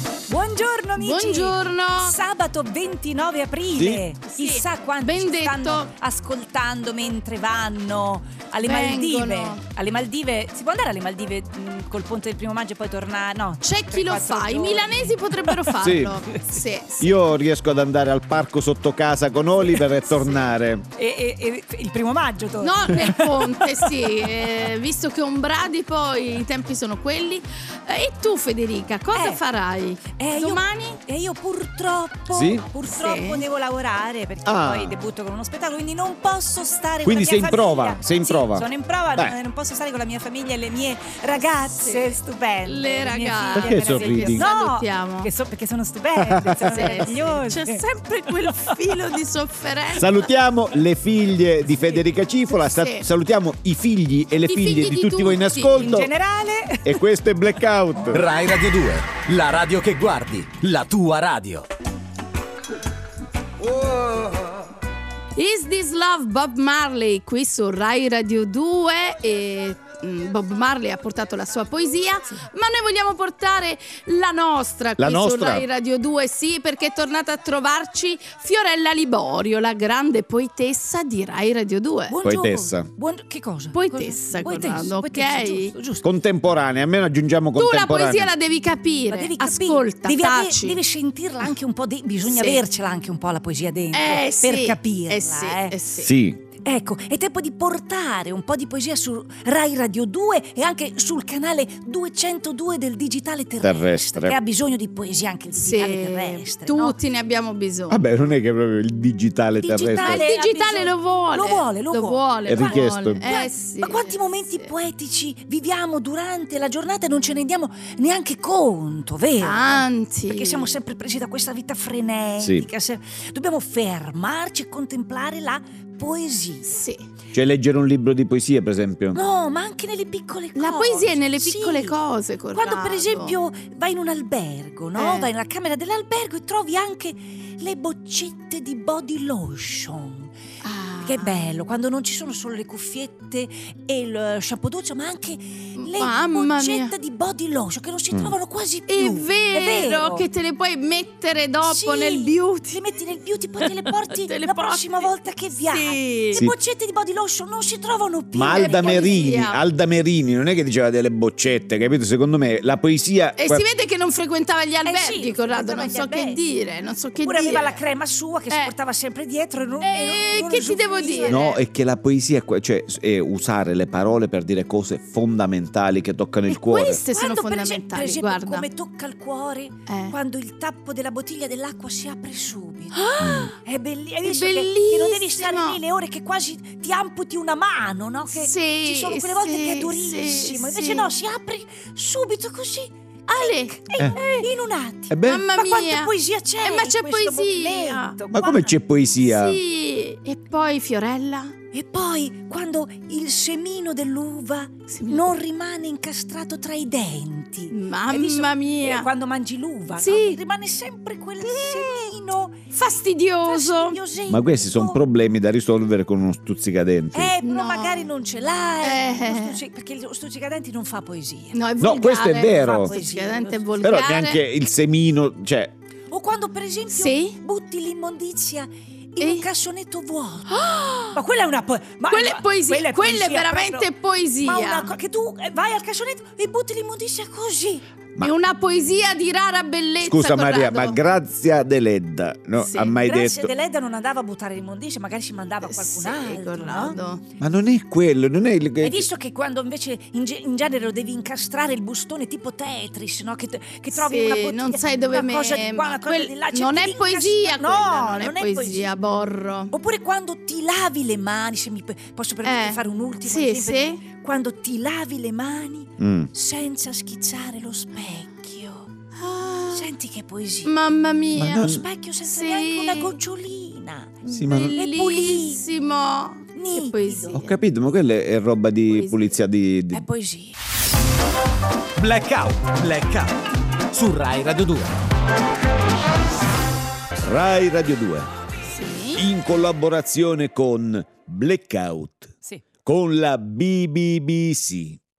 Buongiorno amici! Buongiorno. Sabato 29 aprile! Sì. Chissà quanti Ben ci detto. stanno ascoltando mentre vanno alle Vengono. Maldive. Alle Maldive, si può andare alle Maldive mh, col ponte del primo maggio e poi tornare? No. C'è chi tre, lo quattro fa, i giorni. milanesi potrebbero farlo. Sì. Io riesco ad andare al parco sotto casa con Oliver e tornare. E, e- e il primo maggio torna. No, nel ponte, sì, eh, visto che Ombradi poi i tempi sono quelli. Eh, e tu Federica, cosa Eh. farai? Eh, io- Domani? E io purtroppo, Sì? purtroppo Sì. devo lavorare perché Ah. poi debutto con uno spettacolo, quindi non posso stare Quindi con la mia sei in famiglia. prova, sei in Sì, prova. Sono in prova, Beh. non, non posso stare con la mia famiglia e le mie ragazze Sì. stupende. mie Le figlie ragazze. Perché meravigliose. sorridi? No, Salutiamo. che so- perché sono stupende, sono Sì, meravigliose. sì. C'è sempre quel filo di sofferenza. Salutiamo le figlie di Federica Cifola, sa- Sì. salutiamo i figli e le I figli figlie di di tutti voi in tutti, in ascolto. generale. E questo è Blackout. Rai Radio 2, la radio che guardi, la tua radio. Is This Love Bob Marley qui su Rai Radio 2 e mm, Bob Marley ha portato la sua poesia, ma noi vogliamo portare la nostra qui La su nostra? Rai Radio 2, sì, perché è tornata a trovarci Fiorella Liborio, la grande poetessa di Rai Radio 2. Buongiorno. Poetessa. Buon- che cosa? Poetessa, Corrado, poetessa, ok? giusto, giusto. Contemporanea, almeno aggiungiamo Tu la contemporanea. poesia la devi capire, La devi capire, ascolta, devi, ave- taci. devi sentirla anche un po', de- bisogna Sì. avercela anche un po' la poesia dentro eh, per sì, capirla. eh sì, eh. eh sì. Sì, Ecco, è tempo di portare un po' di poesia su Rai Radio 2 e anche sul canale 202 del digitale terrestre. Terrestre. Che ha bisogno di poesia anche il Sì, eh, digitale terrestre. no? tutti ne abbiamo bisogno. vabbè, non è che proprio il digitale terrestre. Digitale. Il digitale lo vuole. Lo vuole, lo vuole. È lo richiesto. vuole. Guarda, Eh, sì, Ma quanti eh, momenti sì. poetici viviamo durante la giornata e non ce ne rendiamo neanche conto, vero? Ah, Tanti. Perché siamo sempre presi da questa vita frenetica. se- Dobbiamo fermarci e contemplare la poesia. Sì. Cioè leggere un libro di poesie, per esempio. No, ma anche nelle piccole cose. La poesia è nelle Sì. piccole cose, Corrado. Quando per esempio vai in un albergo, no? Eh. Vai nella camera dell'albergo e trovi anche le boccette di body lotion. Ah. Che bello, quando non ci sono solo le cuffiette e il eh, shampoo doccia, ma anche le Mamma boccette mia. di body lotion che non si trovano quasi più. È vero, che te le puoi mettere dopo Sì, nel beauty. Le metti nel beauty, poi te le porti Te le la porti. prossima volta che viaggi. Sì. Le Sì. boccette di body lotion non si trovano più. Ma Alda poesia. Merini, Alda Merini non è che diceva delle boccette, capito? Secondo me la poesia... E guarda- si vede che non frequentava gli alberghi, Eh sì, Corrado, frequentava non gli so alberghi. che dire, non so che Oppure dire. aveva la crema sua che si Eh. portava sempre dietro e non, Eh, e non- non che ti devo usufruiva. dire? No, è che la poesia è que- cioè, è usare le parole per dire cose fondamentali che toccano il E cuore. Queste sono Quando, per esempio- fondamentali, per esempio, guarda. come tocca il cuore Eh. quando il tappo della bottiglia dell'acqua si apre subito. Ah, È, belli- hai È visto che- Che, non devi bellissimo. stare lì le ore che quasi ti amputi una mano, no? Che Sì, ci sono quelle volte sì, che è durissimo. sì, Invece sì. no, si apre subito così. Ale, clic, e- In un attimo. Eh beh, Mamma ma mia. quanta poesia c'è! Eh, ma in c'è questo poesia. momento, ma come guarda. c'è poesia? Sì, e poi Fiorella? E poi quando il semino dell'uva Semino Mm. non rimane incastrato tra i denti. Hai visto? Mamma Eh, mia, Quando mangi l'uva, no? Sì. Eh. rimane sempre quel semino fastidioso. fastidiosetto. Ma questi sono oh. problemi da risolvere con uno stuzzicadenti. Eh, però No. magari non ce l'hai. Eh. Lo stuzzi- perché lo stuzzicadenti non fa poesia. No, è No, volgare. questo è vero. Fa poesia. Sicuramente è Però Però volgare. neanche il semino, cioè, O quando, per esempio, Sì. butti l'immondizia in Eh? un cassonetto vuoto. Ah! Ma quella è una po- ma- Quella è ma- poesia, quella è, poesia veramente proprio. poesia. Ma una co- che tu eh, vai al cassonetto e butti l'immondizia così. Ma- È una poesia di rara bellezza. scusa Maria, ma Corrado. Grazia Deledda no, Sì, ha mai Grazie detto. Deledda non andava a buttare l'immondizia, magari si mandava qualcun Sì, altro. no? Corrado. Ma non è quello, non è il. Hai visto che quando invece in, ge- in genere lo devi incastrare il bustone tipo Tetris, no? Che, che trovi Sì, una bottiglia, non sai dove una cosa di mettere. qua, una cosa Quel- di là, non cerchi è di poesia incastra- quella, no, non, è, poesia, Borro. Oppure quando ti lavi le mani, se mi pe- posso permettere Eh, di fare un ultimo sì, esempio, sì. quando ti lavi le mani Mm. senza schiacciare lo specchio. Ah, Senti che poesia. Mamma mia. Ma Lo non- specchio senza Sì. neanche una gocciolina. Sì, ma non- Bellissimo. Nidido. Che poesia. Ho capito, ma quella è roba di Poesia. Eh pulizia di. di- È poesia. Blackout, Blackout su Rai Radio 2. Rai Radio 2. Sì. in collaborazione con Blackout, Sì. con la BBBC,